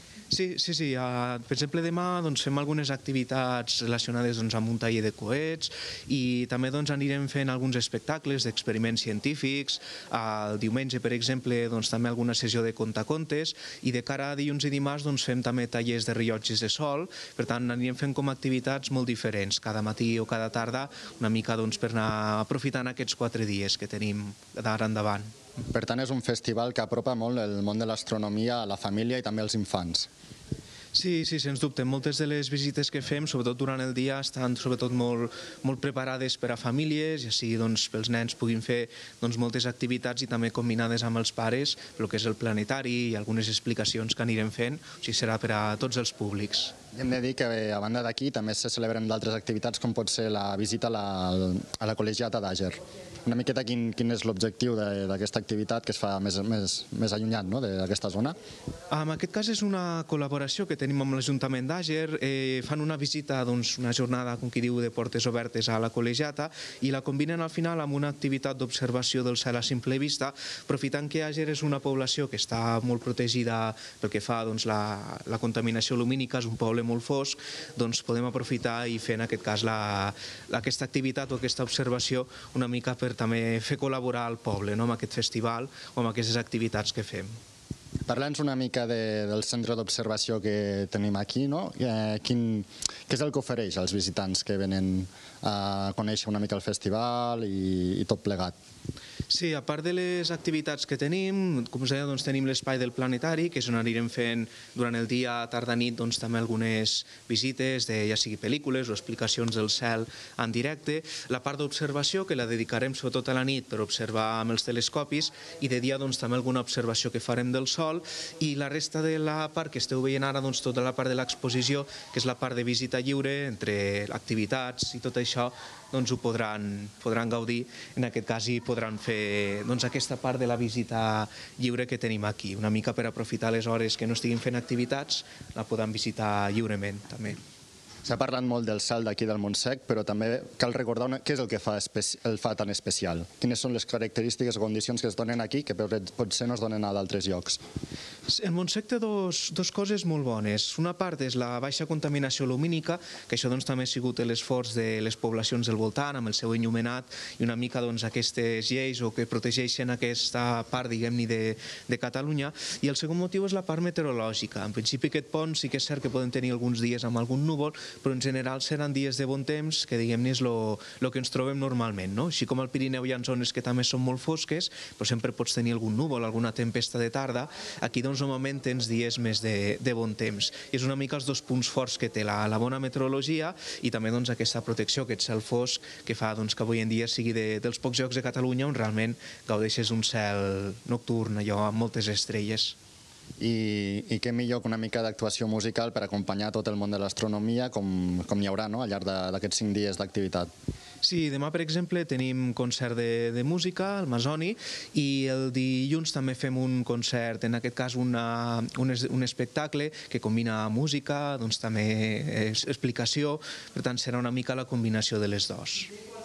Sí, sí, sí. Per exemple, demà doncs, fem algunes activitats relacionades doncs, amb un taller de coets i també doncs, anirem fent alguns espectacles d'experiments científics. El diumenge, per exemple, doncs, també alguna sessió de contacontes i de cara a dilluns i dimarts doncs, fem també tallers de rellotges de sol. Per tant, anirem fent com activitats molt diferents, cada matí o cada tarda, una mica doncs, per anar aprofitant aquests quatre dies que tenim d'ara endavant. Per tant, és un festival que apropa molt el món de l'astronomia a la família i també als infants. Sí, sí, sens dubte. Moltes de les visites que fem, sobretot durant el dia, estan sobretot molt, molt preparades per a famílies i així doncs, pels nens puguin fer doncs, moltes activitats i també combinades amb els pares, el que és el planetari i algunes explicacions que anirem fent, o sigui, serà per a tots els públics. Hem de dir que, a banda d'aquí, també se celebren d'altres activitats, com pot ser la visita a la, a la col·legiata d'Àger. Una miqueta quin, quin és l'objectiu d'aquesta activitat que es fa més, més, més allunyat no?, d'aquesta zona? En aquest cas és una col·laboració que tenim amb l'Ajuntament d'Àger. Eh, fan una visita, doncs, una jornada, com qui diu, de portes obertes a la col·legiata i la combinen al final amb una activitat d'observació del cel a simple vista, aprofitant que Àger és una població que està molt protegida pel que fa doncs, la, la contaminació lumínica, és un poble poble molt fosc, doncs podem aprofitar i fer en aquest cas la, aquesta activitat o aquesta observació una mica per també fer col·laborar al poble no, amb aquest festival o amb aquestes activitats que fem. Parla'ns una mica de, del centre d'observació que tenim aquí, no? Eh, quin, què és el que ofereix als visitants que venen a conèixer una mica el festival i, i tot plegat? Sí, a part de les activitats que tenim, com us deia, doncs, tenim l'espai del planetari, que és on anirem fent durant el dia, tarda, nit, doncs, també algunes visites, de, ja sigui pel·lícules o explicacions del cel en directe. La part d'observació, que la dedicarem sobretot a la nit per observar amb els telescopis, i de dia doncs, també alguna observació que farem del Sol, i la resta de la part que esteu veient ara, doncs, tota la part de l'exposició, que és la part de visita lliure, entre activitats i tot això, doncs ho podran, podran gaudir, en aquest cas i podran fer doncs, aquesta part de la visita lliure que tenim aquí, una mica per aprofitar les hores que no estiguin fent activitats, la poden visitar lliurement també. S'ha parlat molt del cel d'aquí del Montsec, però també cal recordar una, què és el que fa el fa tan especial. Quines són les característiques o condicions que es donen aquí que potser no es donen a d'altres llocs? El Montsec té dos, dos coses molt bones. Una part és la baixa contaminació lumínica, que això doncs, també ha sigut l'esforç de les poblacions del voltant, amb el seu enllumenat i una mica doncs, aquestes lleis o que protegeixen aquesta part, diguem-ne, de, de Catalunya. I el segon motiu és la part meteorològica. En principi aquest pont sí que és cert que poden tenir alguns dies amb algun núvol, però en general seran dies de bon temps, que diguem-ne és el que ens trobem normalment. No? Així com al Pirineu hi ha zones que també són molt fosques, però sempre pots tenir algun núvol, alguna tempesta de tarda, aquí doncs normalment tens dies més de, de bon temps. I és una mica els dos punts forts que té la, la bona meteorologia i també doncs, aquesta protecció, aquest cel fosc, que fa doncs, que avui en dia sigui de, dels pocs llocs de Catalunya on realment gaudeixes un cel nocturn, allò amb moltes estrelles i, i què millor que una mica d'actuació musical per acompanyar tot el món de l'astronomia com, com hi haurà no? al llarg d'aquests cinc dies d'activitat. Sí, demà, per exemple, tenim concert de, de música al Masoni i el dilluns també fem un concert, en aquest cas una, un, un espectacle que combina música, doncs també explicació, per tant serà una mica la combinació de les dues.